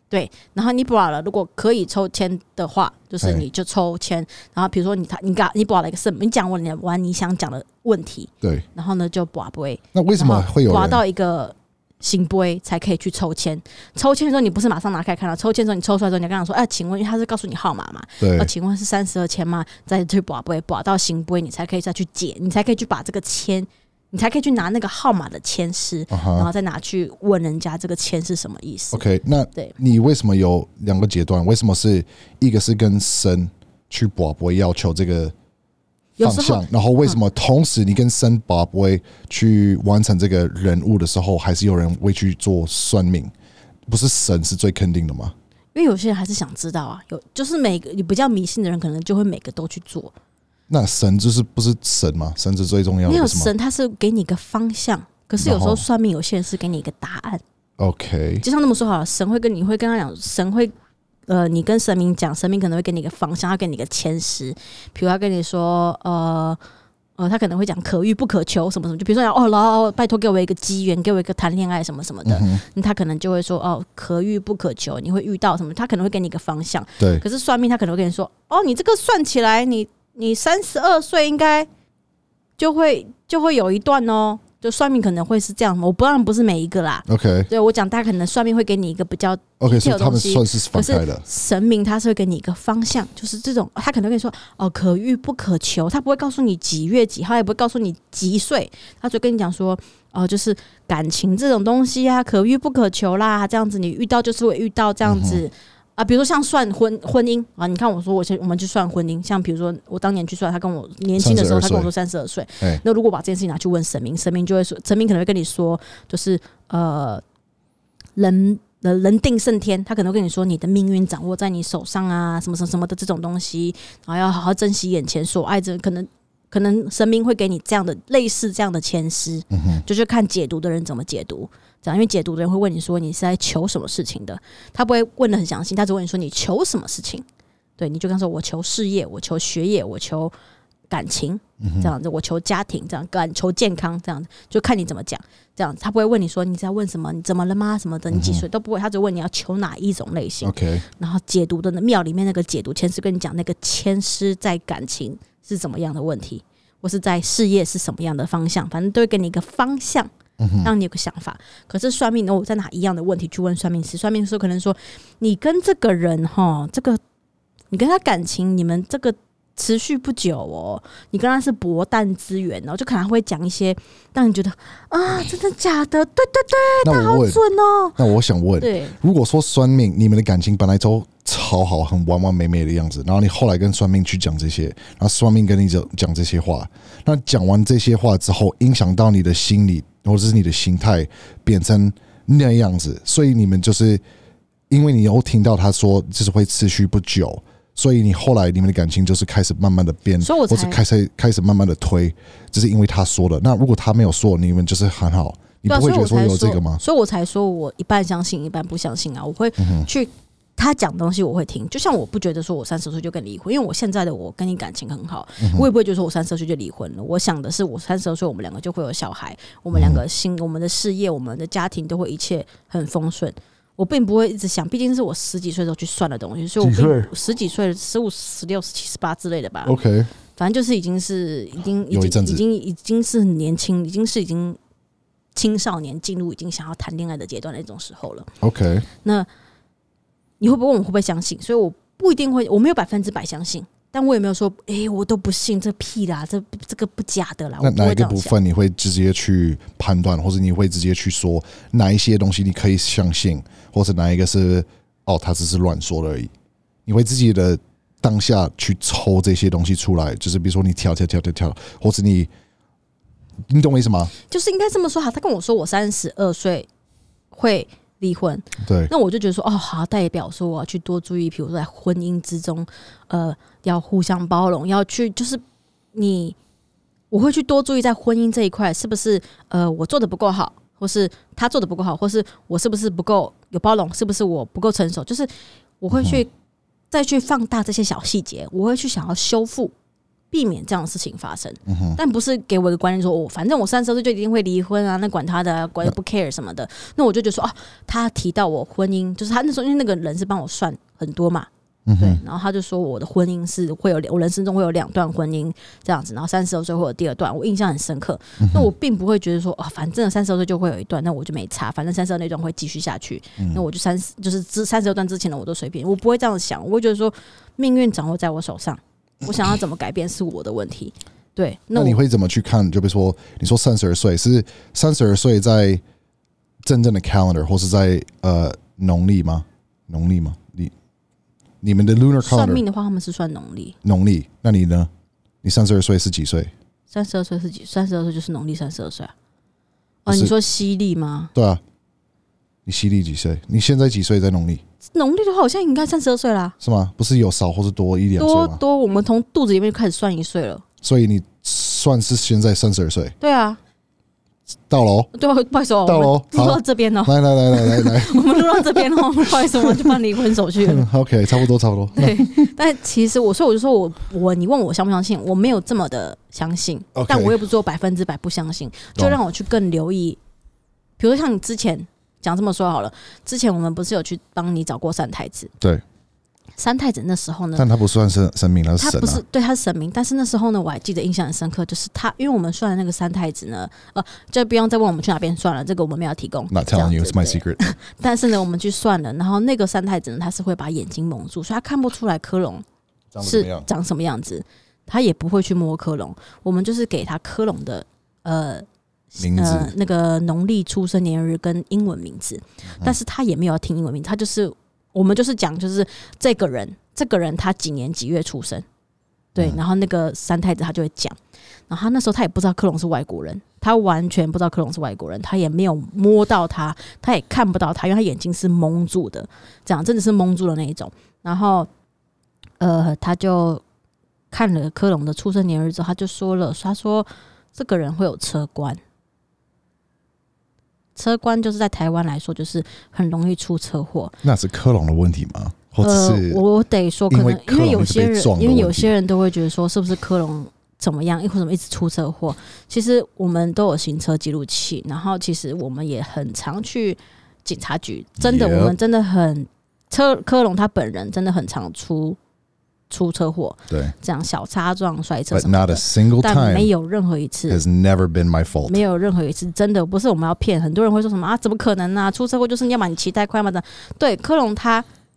对，然后你 b 了，如果可以抽签的话，就是哎你就抽签，然后比如说你他你刚你 b 了一个什么，你讲完你完你想讲的问题，对，然后呢就 Broadway。那为什么然后会有刮人？到一个醒杯才可以去抽签？抽签的时候你不是马上拿开看到，抽签的时候你抽出来之后，你要跟他说：“哎、请问，因为他是告诉你号码嘛？对呃，请问是三十二签吗？再去刮杯，刮到醒杯，你才可以再去解，你才可以去把这个签，你才可以去拿那个号码的签师，啊然哈后再拿去问人家这个签是什么意思。 ，OK，那对你为什么有两个阶段？为什么是一个是跟神去卜卜要求这个有方时候嗯向，然后为什么同时你跟森宝威去完成这个人物的时候，还是有人会去做算命？不是神是最肯定的吗？因为有些人还是想知道啊，有就是每个比较迷信的人，可能就会每个都去做。那神就是不是神吗？神是最重要没的，有不是吗神，他是给你一个方向，可是有时然后候算命，有些人是给你一个答案。 ？OK，就像那么说好了，神会跟你会跟他讲，神会呃，你跟神明讲，神明可能会给你一个方向，他给你一个前十，比如他跟你说呃。呃，他可能会讲可遇不可求什么什么，就比如说哦，然后拜托给我一个机缘，给我一个谈恋爱什么什么的，那他可能就会说哦，可遇不可求，你会遇到什么？他可能会给你一个方向。对，可是算命他可能会跟你说哦，你这个算起来，你你三十二岁应该就会就会有一段哦，就算命可能会是这样，我不当然不是每一个啦， OK，OK，、对我讲，大家可能算命会给你一个比较所以他东们西算是可分是开的。神明，他是会给你一个方向，就是这种，他可能会跟你说哦，可遇不可求，他不会告诉你几月几号，也不会告诉你几岁，他就跟你讲说哦、就是感情这种东西啊，可遇不可求啦，这样子你遇到就是会遇到这样子。啊，比如说像算婚婚姻啊，你看我说我先我们去算婚姻，像比如说我当年去算，他跟我年轻的时候， 32他跟我岁说三十二岁哎，那如果把这件事情拿去问神明，神明就会说，神明可能会跟你说，就是呃，人人人定胜天，他可能会跟你说你的命运掌握在你手上啊，什么什么什么的这种东西，然后要好好珍惜眼前所爱着，可能可能神明会给你这样的类似这样的前诗，就是看解读的人怎么解读。这样，因为解读的人会问你说你是在求什么事情的，他不会问的很详细，他只问你说你求什么事情。对，你就跟他说我求事业，我求学业，我求感情，这样子，我求家庭，这样感求健康，这样子，就看你怎么讲。这样，他不会问你说你在问什么，你怎么了吗？什么的，你几岁都不会，他只问你要求哪一种类型。 OK，然后解读的那庙里面那个解读签师跟你讲那个签师在感情是怎么样的问题，或是在事业是什么样的方向，反正都会给你一个方向，让你有个想法。可是算命呢，哦我再拿一样的问题去问算命师，算命师可能说你跟这个人哈，这个你跟他感情，你们这个。持续不久哦，你跟他是薄淡之缘哦，就可能会讲一些让你觉得啊，真的假的？对对那我问，准哦，那我想问，对，如果说算命，你们的感情本来都超好，很完完美美的样子，然后你后来跟算命去讲这些，然后算命跟你讲讲这些话，那讲完这些话之后，影响到你的心理或者是你的心态，变成那样子，所以你们就是因为你又听到他说就是会持续不久，所以你后来你们的感情就是开始慢慢的变，所以我或才者开始开始慢慢的推，只是因为他说的。那如果他没有说，你们就是很好，你对啊，不所以会觉我得才有这个吗？嗯所以我才说我一半相信，一半不相信啊。我会去他讲东西，我会听。就像我不觉得说我三十岁就跟你离婚，因为我现在的我跟你感情很好，嗯我也不会觉得说我三十岁就离婚了。我想的是，我三十岁我们两个就会有小孩，我嗯们两个新我们的事业、我们的家庭都会一切很丰顺。我并不会一直想，毕竟是我十几岁的时候去算的东西，所以我几岁并十几岁、十五、十六、十七、十八之类的吧。 OK，反正就是已经是已经已有一经阵子已经已经是很年轻，已经是已经青少年进入已经想要谈恋爱的阶段的那种时候了。 OK，那你会不会问我会不会相信？所以我不一定会，我没有百分之百相信，但我也没有说，诶，我都不信这屁啦，这这个不假的啦，那我不哪会一这样个部想。分你会直接去判断，或者你会直接去说哪一些东西你可以相信，或者哪一个是哦他只是乱说的而已？你会自己的当下去抽这些东西出来，就是比如说你跳跳跳跳跳，或者你你懂我意思吗？就是应该这么说哈，他跟我说我三十二岁会离婚，对，那我就觉得说，哦，好，代表说我要去多注意，比如说在婚姻之中，呃，要互相包容，要去就是你，我会去多注意在婚姻这一块，是不是呃我做的不够好，或是他做的不够好，或是我是不是不够有包容，是不是我不够成熟，就是我会去、再去放大这些小细节，我会去想要修复。避免这样的事情发生，但不是给我一个观念说，我、哦反正我三十岁就一定会离婚啊，那管他的啊、管不 care 什么的。那我就觉得说，啊，他提到我婚姻，就是他那时候因为那个人是帮我算很多嘛，嗯对哼，，然后他就说我的婚姻是会有我人生中会有两段婚姻这样子，然后三十岁会有第二段，我印象很深刻。嗯那我并不会觉得说啊，反正三十岁就会有一段，那我就没差，反正三十那段会继续下去，嗯那我就三十就是之三十段之前的我都随便，我不会这样想，我会觉得说命运掌握在我手上，我想要怎么改变是我的问题。对，那我你会怎么去看？就比如说你说三十二岁是三十二岁在真正的 calendar，或是在呃农历吗？农历吗？你你们的 lunar 算 calendar 命的话，他们是算农历，农历，那你呢？你三十二岁是几岁？三十二岁是几？三十二岁就是农历三十二岁啊。哦，不是你说西历吗？对啊，你西历几岁？你现在几岁在农历农历的话，好像应该三十二岁啦，是吗？不是有少或是多一两岁多吗？多，我们从肚子里面就开始算一岁了。所以你算是现在三十二岁，对啊，到喽！对啊，不好意思哦，到我喽们录好到这边哦，来来来来 来来我们录到这边哦，不好意思，我就办离婚手续了。嗯，OK，差不多差不多。 对，但其实我，所以我就说我我，你问我相不相信，我没有这么的相信 OK 但我也不是说百分之百不相信，懂就让我去更留意。比如说像你之前讲这么说好了，之前我们不是有去帮你找过三太子？对，三太子那时候呢，但他不算神神明，他是他神不是啊。对他是神明，但是那时候呢，我还记得印象很深刻，就是他，因为我们算的那个三太子呢，呃，就不用再问我们去哪边算了，这个我们没有提供。 Not 这样 telling 子 you, it's my 对 secret。但是呢，我们去算了，然后那个三太子呢，他是会把眼睛蒙住，所以他看不出来科隆长得怎是么样？长什么样子，他也不会去摸科隆。我们就是给他科隆的呃名呃字那个农历出生年月日跟英文名字，嗯但是他也没有要听英文名字，他就是我们就是讲就是这个人，这个人他几年几月出生，对，然后那个三太子他就会讲，然后他那时候他也不知道克隆是外国人，他完全不知道克隆是外国人，他也没有摸到他，他也看不到他，因为他眼睛是蒙住的，这样真的是蒙住的那一种，然后呃他就。看了科隆的出生年日之后，他就说了：“他说这个人会有车关，车关就是在台湾来说，就是很容易出车祸。那是克隆的问题吗？或者呃，是我得说，可因为能因为克隆有一直被些人撞，的因为有问题些人都会觉得说，是不是科隆怎么样，或怎么一直出车祸？其实我们都有行车记录器，然后其实我们也很常去警察局。真的， Yep 我们真的很车科隆他本人真的很常出出车祸，对这样小擦撞、摔车？But 什么 not a 的， single 但 time 没有任何一次 has never been my fault。没有任何一次真的不是我们要骗，很多人会说什么啊，怎么可能呢、出车祸就是要么你骑太快嘛的。对，科隆他